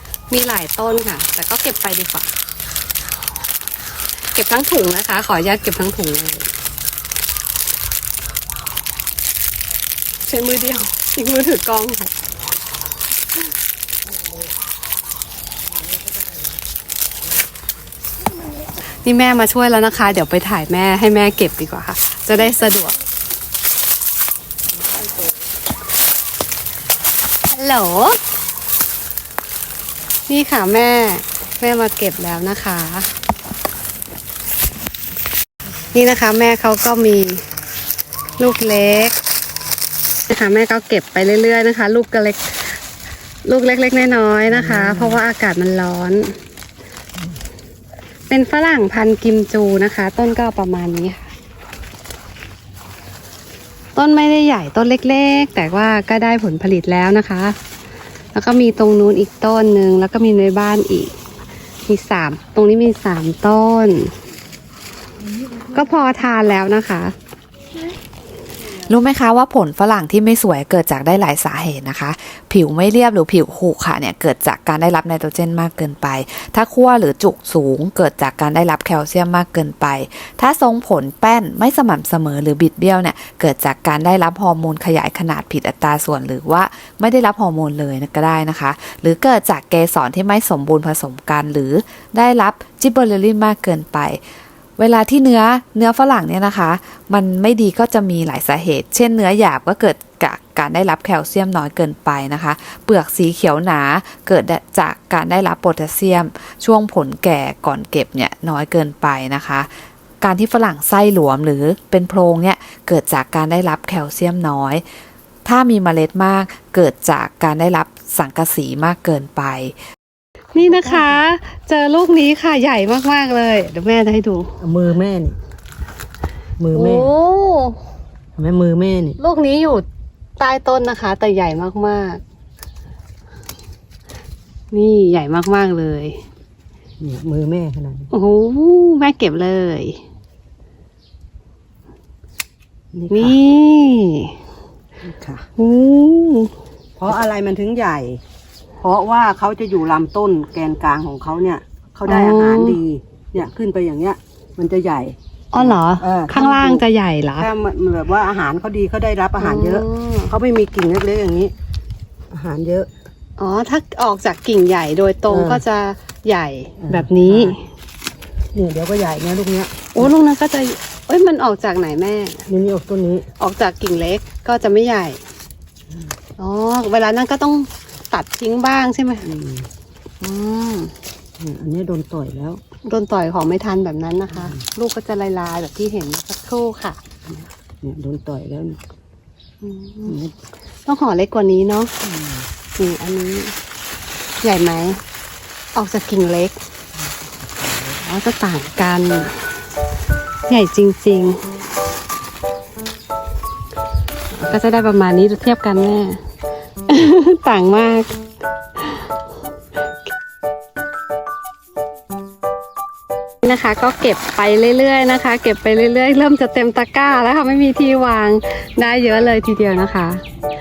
มีหลายต้นค่ะ แต่ก็เก็บไปดีกว่า เก็บทั้งถุงนะคะ ขออนุญาตเก็บทั้งถุงเลยใช้มือเดียวอีกมือถือกล้องค่ะนี่แม่มาช่วยแล้วนะคะ เดี๋ยวไปถ่ายแม่ให้แม่เก็บดีกว่าค่ะ จะได้สะดวก ฮัล โหล นี่ค่ะแม่ แม่มาเก็บแล้วนะคะ นี่นะคะ แม่เขาก็มีลูกเล็กนะคะแม่ก็เก็บไปเรื่อยๆนะคะ ลูกก็เล็ก ลูกเล็กๆน้อยๆนะคะ เพราะว่าอากาศมันร้อน เป็นฝรั่งพันกิมจูนะคะ ต้นก็ประมาณนี้ค่ะ ต้นไม่ได้ใหญ่ต้นเล็ก ๆ แต่ว่าก็ได้ผลผลิตแล้วนะคะ แล้วก็มีตรงนู้นอีกต้นหนึ่งแล้วก็มีในบ้านอีก มีสามตรงนี้มีสามต้น ก็พอทานแล้วนะคะ รู้ไหมคะว่าผลฝรั่งที่ไม่สวยเกิดจากได้หลายสาเหตุนะคะ ผิวไม่เรียบหรือผิวขรุขระเนี่ยเกิดจากการได้รับไนโตรเจนมากเกินไป ถ้าขั้วหรือจุกสูง เกิดจากการได้รับแคลเซียมมากเกินไป ถ้าทรงผลแป้นไม่สม่ำเสมอหรือบิดเบี้ยวเนี่ยเกิดจากการได้รับฮอร์โมนขยายขนาดผิดอัตราส่วน หรือว่าไม่ได้รับฮอร์โมนเลยก็ได้นะคะ หรือเกิดจากเกสรที่ไม่สมบูรณ์ผสมกันหรือได้รับจิบเบอร์เลรินมากเกินไป เวลาที่เนื้อเนื้อฝรั่งเนี่ยนะคะ มันไม่ดีก็จะมีหลายสาเหตุ เช่นเนื้อหยาบก็เกิดจากการได้รับแคลเซียมน้อยเกินไปนะคะ เปลือกสีเขียวหนาเกิดจากการได้รับโพแทสเซียม ช่วงผลแก่ก่อนเก็บเนี่ยน้อยเกินไปนะคะ การที่ฝรั่งไส้หลวมหรือเป็นโพรงเนี่ยเกิดจากการได้รับแคลเซียมน้อย ถ้ามีเมล็ดมากเกิดจากการได้รับสังกะสีมากเกินไป นี่นะคะ เจอลูกนี้ค่ะใหญ่มากๆเลย เดี๋ยวแม่จะให้ดู มือแม่นี่มือโอ้แม่เห็นไหมมือแม่นี่ลูกนี้อยู่ใต้ต้นนะคะ แต่ใหญ่มากๆ นี่ใหญ่มากๆเลยนี่มือแม่ขนาดนี้โอ้โหแม่เก็บเลย นี่นี่ค่ะโอ้เพราะอะไรมันถึงใหญ่ เพราะว่าเขาจะอยู่ลำต้นแกนกลางของเขาเนี่ยเขาได้อาหารดี เนี่ยขึ้นไปอย่างเงี้ย มันจะใหญ่อ๋อเหรอ เออข้างล่างจะใหญ่เหรอถ้ามันแบบว่าอาหารเขาดีเขาได้รับอาหารเยอะอเขาไม่มีกิ่งเล็กๆอย่างนี้ อาหารเยอะ อ๋อ ถ้าออกจากกิ่งใหญ่โดยตรงเออ ก็จะใหญ่เออแบบนี้นี่เดี๋ยวก็ใหญ่นะลูกเนี้ยโอ้ลูกนั้นก็จะเอ้ยมันออกจากไหนแม่ นี่นี่ออกต้นนี้ ออกจากกิ่งเล็กก็จะไม่ใหญ่ อ๋อ เวลานั้นก็ต้อง ตัดทิ้งบ้างใช่ไหมอืมอืมเนี่ยอันนี้โดนต่อยแล้ว โดนต่อยของไม่ทันแบบนั้นนะคะ ลูกก็จะลายๆแบบที่เห็นสักครู่ค่ะ เนี่ยโดนต่อยแล้วนี่อืมอันนี้ต้องห่อเล็กกว่านี้เนาะอืมนี่อันนี้ ใหญ่ไหม ออกจากกิ่งเล็กอ๋อจะต่างกัน ใหญ่จริง ๆ ก็จะได้ประมาณนี้เทียบกันแม่ ต่างมาก นะคะ ก็เก็บไปเรื่อยๆนะคะ เก็บไปเรื่อยๆ เริ่มจะเต็มตะกร้าแล้วค่ะไม่มีที่วางได้เยอะเลยทีเดียวนะคะ